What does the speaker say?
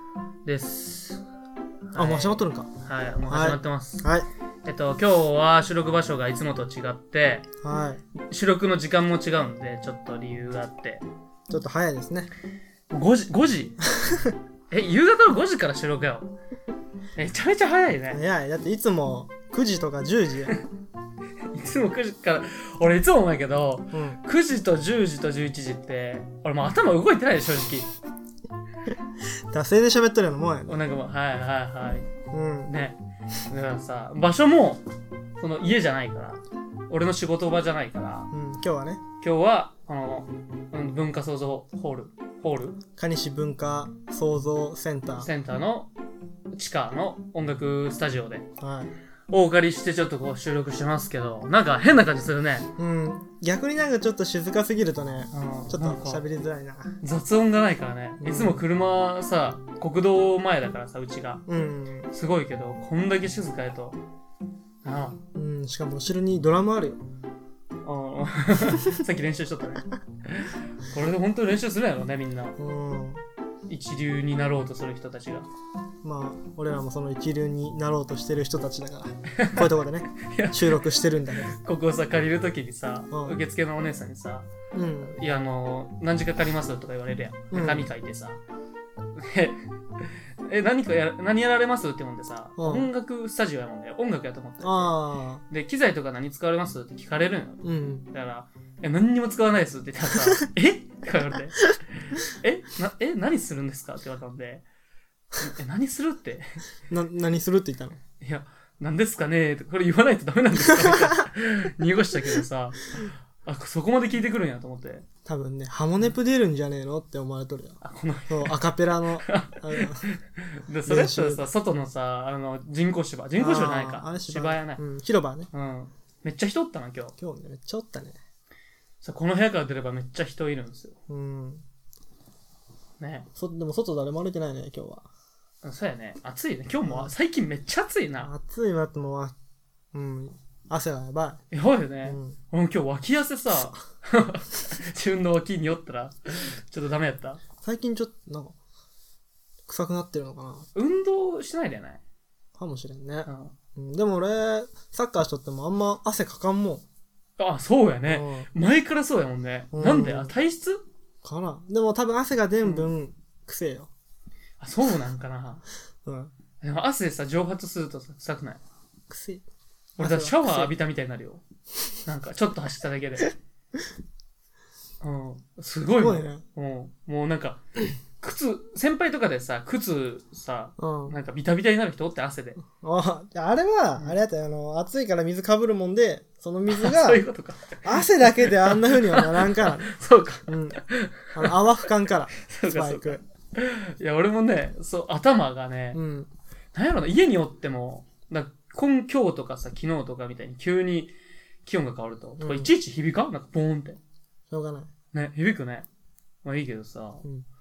です。あ、もう始まっととるんか。はい、もう始まってます。はい。えっと、今日は収録場所がいつもと違って、はい。収録の時間も違うんで、ちょっと理由があって。ちょっと早いですね。 5時 ?5 時 え、夕方の5時から収録やろ。めちゃめちゃ早いね。早い。だっていつも9時とか10時や。いつも9時から、俺いつも思うけど、うん。 9時と10時と11時って、俺もう頭動いてないで、正直。惰性で喋っとるようなもんやね。おなんかもう、はいはいはい。うん。ねだからさ場所もその家じゃないから俺の仕事場じゃないからうん。今日はね、今日はこの、うん、文化創造ホールホール蟹市文化創造センター。センターの地下の音楽スタジオではい。お借りしてちょっとこう収録してますけどなんか変な感じするね、うん。逆になんかちょっと静かすぎるとね、うん、ちょっとなんか喋りづらいな。雑音がないからねうんいつも車さ国道前だからさうちがうん。すごいけどこんだけ静かやとああうん。しかも後ろにドラムあるよ。うん さっき練習しとったね。これで本当に練習するんやろね、みんな。うん。一流になろうとする人たちが。まあ、俺らもその一流になろうとしてる人たちだから、こう いうところでねいや、収録してるんだけここをさ、借りるときにさ、うん受付のお姉さんにさ、ど。うん。いや、あの、何時間かかりますとか言われるやん。うん中身書いてさ。ええ、何かや、何やられますってもんでさ、うん音楽スタジオやもんで、音楽やと思って。ああ。で、機材とか何使われますって聞かれるんよ。うん。だから、え、何にも使わないですって言ったらさ、えって言われて、えな、え、何するんですかって言われたんで、え、何するって、な、何するって言ったのいや、何ですかねってこれ言わないとダメなんですかみ たいな濁したけどさ、あ、そこまで聞いてくるんやと思って、多分ね、ハモネプ出るんじゃねえのって思われとるよ。あ、この、 そう、アカペラの。あので、それやったらさ、外のさ、あの、人工芝、人工芝じゃないあーかあ。れ芝やない。うん、広場ね。うん。めっちゃ人おったな、今日。今日ね、めっちゃおったね。さ、この部屋から出ればめっちゃ人いるんですよ。うん。ね。そ、でも外誰も歩いてないね、今日は。そうやね。暑いね。今日も、最近めっちゃ暑いな。暑いわってもう、あうん。汗がやばやばいよい。ね。うん。俺も今日脇汗 さ自分の脇に酔ったらちょっとダメやった最近ちょっと、なんか、臭くなってるのかな運動しないでない、かもしれんねう。んうん、でも俺、サッカーしとってもあんま汗かかんもん。あそうやね、うん。前からそうやもんね、うんなんであ体質かな。でも多分汗が出ん分、臭えよ。あそうなんかなうん。でも汗さ蒸発するとさ臭くない臭い。俺だからシャワー浴びたみたいになるよなんかちょっと走っただ けでうんすごいすもごんいね。うんもうなんか靴先輩とかでさ靴さうん。なんかビタビタになる人おって汗でああれは、あれやったよ、あの、暑いから水かぶるもんで、その水 がそう、いうことか汗だけであんな風にはならんから、 そうかうん。あの、泡俯瞰から、 そうスかパそうイかク。いや、俺もね、そう、頭がね、うん。なんやろな、家におっても、なんか今今日とかさ、昨日とかみたいに急に気温が変わると、とかうんいちいち響かんなんかボーンって。しょうがない。ね、響くね。まあいいけどさ、うん